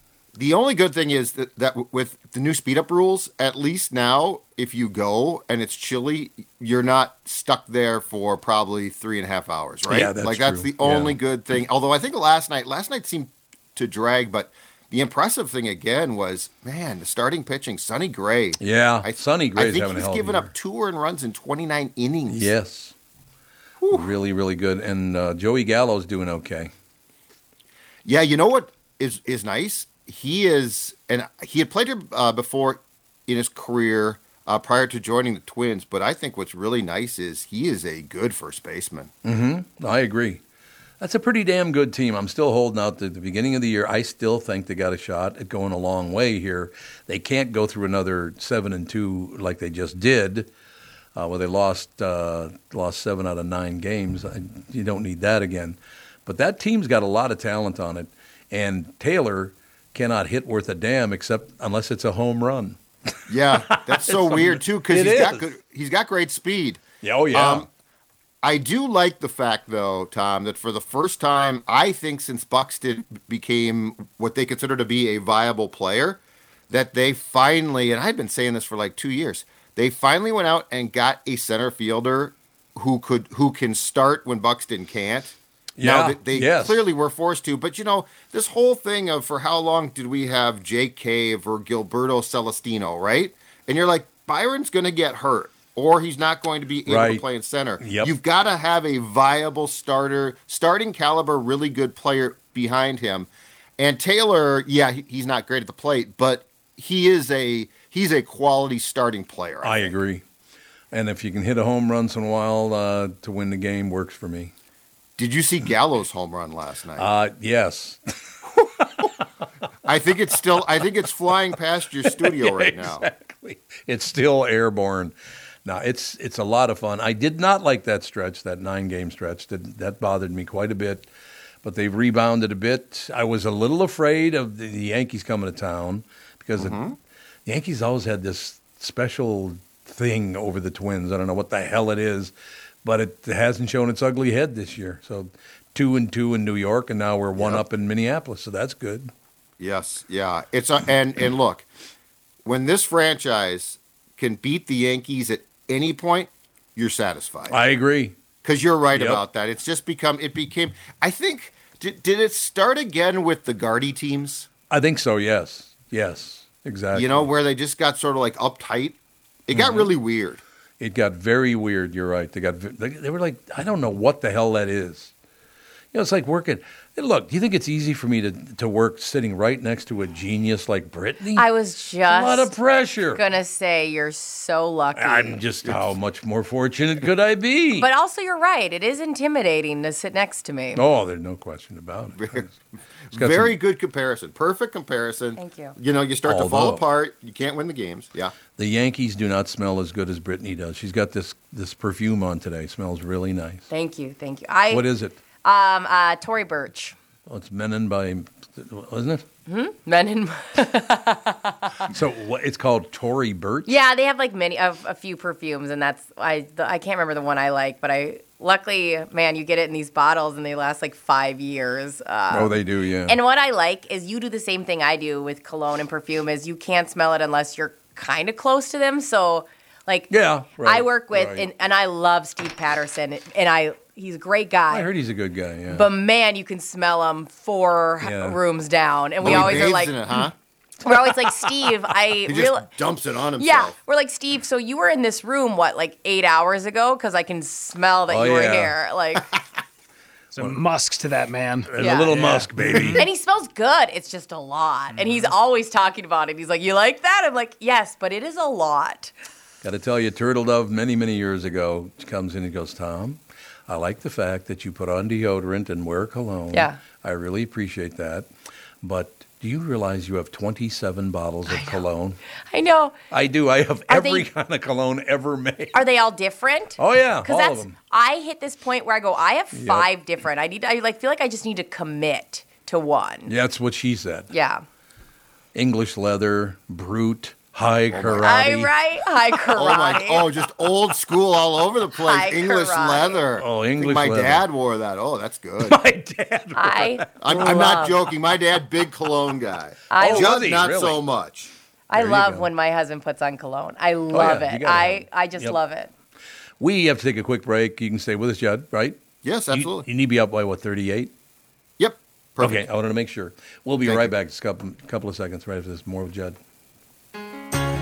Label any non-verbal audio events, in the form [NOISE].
The only good thing is that, that w- with the new speed up rules, at least now, if you go and it's chilly, you're not stuck there for probably three and a half hours, right? Yeah, that's like that's true. the only Yeah. good thing. Although I think last night, last night seemed to drag, but the impressive thing again was, man, the starting pitching, Sonny Gray. Yeah, I, Sonny Gray's I think having a he's hell of a given year. up two earned runs in 29 innings. Yes. Really, really good. And uh, Joey Gallo's doing okay. Yeah, you know what is is nice? He is, and he had played uh, before in his career uh, prior to joining the Twins. But I think what's really nice is he is a good first baseman. I agree. That's a pretty damn good team. I'm still holding out to the beginning of the year. I still think they got a shot at going a long way here. They can't go through another seven and two like they just did, uh, where they lost uh, lost seven out of nine games. I, you don't need that again. But that team's got a lot of talent on it, and Taylor cannot hit worth a damn except unless it's a home run. Yeah, [LAUGHS] that's so weird too because It he's is. got good. He's got great speed. Oh yeah, Um, I do like the fact, though, Tom, that for the first time, I think since Buxton became what they consider to be a viable player, that they finally, and I've been saying this for like two years, they finally went out and got a center fielder who could who can start when Buxton can't. Yeah, Now that they yes. clearly were forced to, but you know this whole thing of for how long did we have Jake Cave or Gilberto Celestino, right? And you're like Byron's going to get hurt, or he's not going to be able Right. to play in center. Yep. You've got to have a viable starter, starting caliber, really good player behind him. And Taylor, yeah, he- he's not great at the plate, but he is a he's a quality starting player. I agree. And if you can hit a home run some while uh, to win the game, works for me. Did you [LAUGHS] see Gallo's home run last night? Uh, yes, [LAUGHS] I think it's still I think it's flying [LAUGHS] past your studio right now. Exactly. It's still airborne. Now it's it's a lot of fun. I did not like that stretch, that nine game stretch. That that bothered me quite a bit. But they've rebounded a bit. I was a little afraid of the, the Yankees coming to town because the, the Yankees always had this special thing over the Twins. I don't know what the hell it is, but it hasn't shown its ugly head this year. So two and two in New York, and now we're one Yep. up in Minneapolis. So that's good. Yes, yeah. It's a, and and look, when this franchise can beat the Yankees at any point, you're satisfied. I agree. because you're right Yep. about that. It's just become it became. I think did, did it start again with the Guardy teams? I think so. Yes. Yes. Exactly. You know where they just got sort of like uptight. It got Mm-hmm. really weird. It got very weird. You're right. They got ve- they, they were like, I don't know what the hell that is. You know, it's like working. hey, Look, do you think it's easy for me to to work sitting right next to a genius like Brittany? I was just a lot of pressure. gonna say you're so lucky. I'm just how much more fortunate could I be? but also, you're right. It is intimidating to sit next to me. oh, there's no question about it. It's got Very some- good comparison. Perfect comparison. Thank you. You know, you start to fall Although- apart. You can't win the games. Yeah. the Yankees do not smell as good as Brittany does. She's got this this perfume on today. Smells really nice. Thank you, thank you. I What is it? um uh Tory Burch. Oh, it's Menon by, wasn't it? Men in So what, it's called Tory Burch. Yeah, they have like many of a few perfumes and that's I the, I can't remember the one I like, but I Luckily, man, you get it in these bottles and they last like five years. Uh, oh, they do, yeah. and what I like is you do the same thing I do with cologne and perfume is you can't smell it unless you're kind of close to them. So, like, Yeah, right, I work with right. and, and I love Steve Patterson and I he's a great guy. I heard he's a good guy. Yeah. but man, you can smell them four Yeah. rooms down, and we Well, he always are bathes like, in it, huh? we're always like, Steve, [LAUGHS] I He just real, dumps it on yeah, [LAUGHS] himself. we're like, Steve, so you were in this room what, like eight hours ago? Because I can smell that Oh, you were yeah. here, like, [LAUGHS] Some musks to that man. and yeah. a little Yeah. musk, [LAUGHS] baby. and he smells good. It's just a lot, and Mm-hmm. he's always talking about it. He's like, you like that? I'm like, yes, but it is a lot. Got to tell you, Turtle Dove, many, many years ago, comes in and goes, Tom, I like the fact that you put on deodorant and wear cologne. Yeah. I really appreciate that. But do you realize you have 27 bottles of cologne? I know. I do. I have Are every [LAUGHS] they- kind of cologne ever made. Are they all different? Oh, yeah. because All that's of them. I hit this point where I go, I have five different. I need. I like feel like I just need to commit to one. Yeah, that's what she said. yeah. English leather, brute, Oh high karate. I right high Oh my! karate. Oh, just old school all over the place. High English karate. leather. Oh, I think English My leather. dad wore that. Oh, that's [LAUGHS] good. My dad. I I'm, I'm not [LAUGHS] love- joking. My dad, big cologne guy. I Oh, was Judd, he? not Really? so much. I There you love go. Oh, when my husband puts on cologne. I love yeah, you it. gotta have I it. I just Yep. love it. We have to take a quick break. You can stay with us, Judd, right? Yes, You- absolutely. You, need to be up by what, 38? yep. Perfect. Okay, I wanted to make sure. We'll be Thank right you. back. Just a couple, couple of seconds right after this. More with Judd.